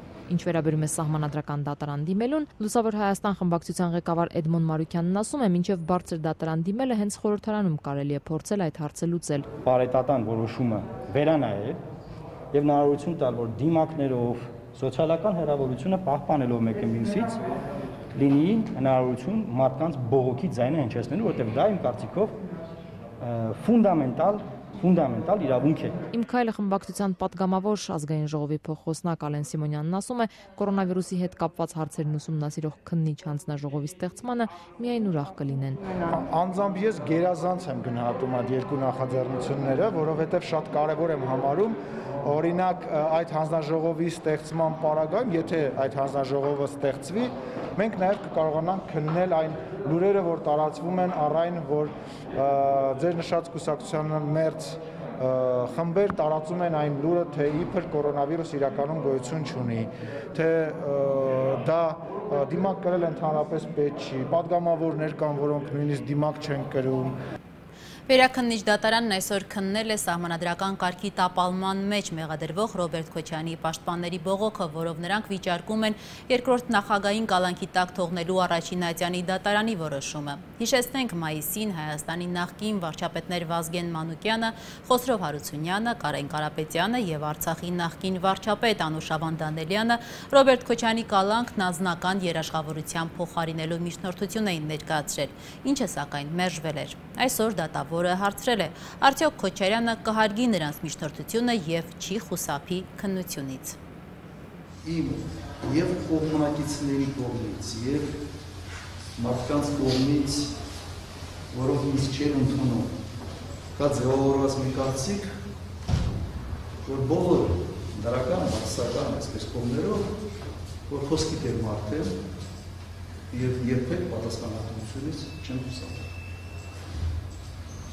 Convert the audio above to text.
Ինչ վերաբերում է սահմանադրական դատարան դիմելուն, Լուսավոր Հայաստան խմբակցության ղեկավար Էդմոն Մարուկյանն ասում է, մինչև բարձր դատարան դիմելը հենց խորհրդարանում կարելի է փորձել այդ հարցը լուծել։ Բարետատան որոշումը վերանայել եւ հնարավորություն տալ, որ դիմակներով սոցիալական հերավորությունը պահպանելով մեկը մյուսից լինի հնարավորություն մարդկանց բողոքի ձայնը հնչեցնելու, որտեղ դա իմ կարծիքով ֆունդամենտալ ֆունդամենտալ իրավունք է։ Իմ քայլը խմբակցության падգամավոր ազգային ժողովի փոխոսնակ Ալեն Սիմոնյանն ասում է, կորոնավիրուսի հետ կապված հարցերն ուսումնասիրող քննիչ հանձնաժողովի ստեղծմանը միայն ուրախ կլինեն։ Անձամբ ես գերազանց եմ գնահատում այդ երկու նախաձեռնությունները, որովհետև շատ կարևոր եմ համարում օրինակ այդ հանձնաժողովի ստեղծման պարագայում, եթե այդ հանձնաժողովը ստեղծվի, մենք նաև կկարողանանք քննել այն լուրերը, որ տարածվում են առ այն, որ ձեր նշած կուսակցության մերձ խմբեր տարածում են այն լուրը, թե իբր կորոնավիրուս իրականում գոյություն չունի, թե դա դիմակ կրել ընդհանրապես պետք չի, падգամավորներ կան, որոնք նույնիսկ դիմակ չեն կրում։ Վերաքննիչ դատարանն այսօր քննել է սահմանադրական կարգի տապալման մեջ մեղադրվող Ռոբերտ Քոչյանի պաշտպանների բողոքը, որով նրանք վիճարկում են երկրորդ նախագահին կալանքի տակ թողնելու առաջին ատյանի դատարանի որոշումը։ Հիշեցնենք մայիսին Հայաստանի նախկին վարչապետներ Վազգեն Մանուկյանը, Խոսրով Հարությունյանը, Կարեն Կարապետյանը եւ Արցախի նախկին վարչապետ Անուշավան Դանելյանը Ռոբերտ Քոչյանի կալանքն անձնական երաշխավորության փոխարինելու միջնորդություն էին ներկայացրել, ինչը սակայն մերժվել էր։ Այսօր դատավոր որը հարցրել է, արդյոք Քոչարյանը կհարգի նրանց միջնորդությունը եւ չի խուսափի քննությունից։ Իմ եւ կողմնակիցների կողմից եւ մարդկանց կողմից, որով ինձ չեն ընդունում, կա ձևավորված մի կարծիք, որ բոլոր դրական, բացական, այսպես կողմերով, որ խոսքի դեր մարդ է եւ երբեք պատասխանատվությունից չեն խուսափում։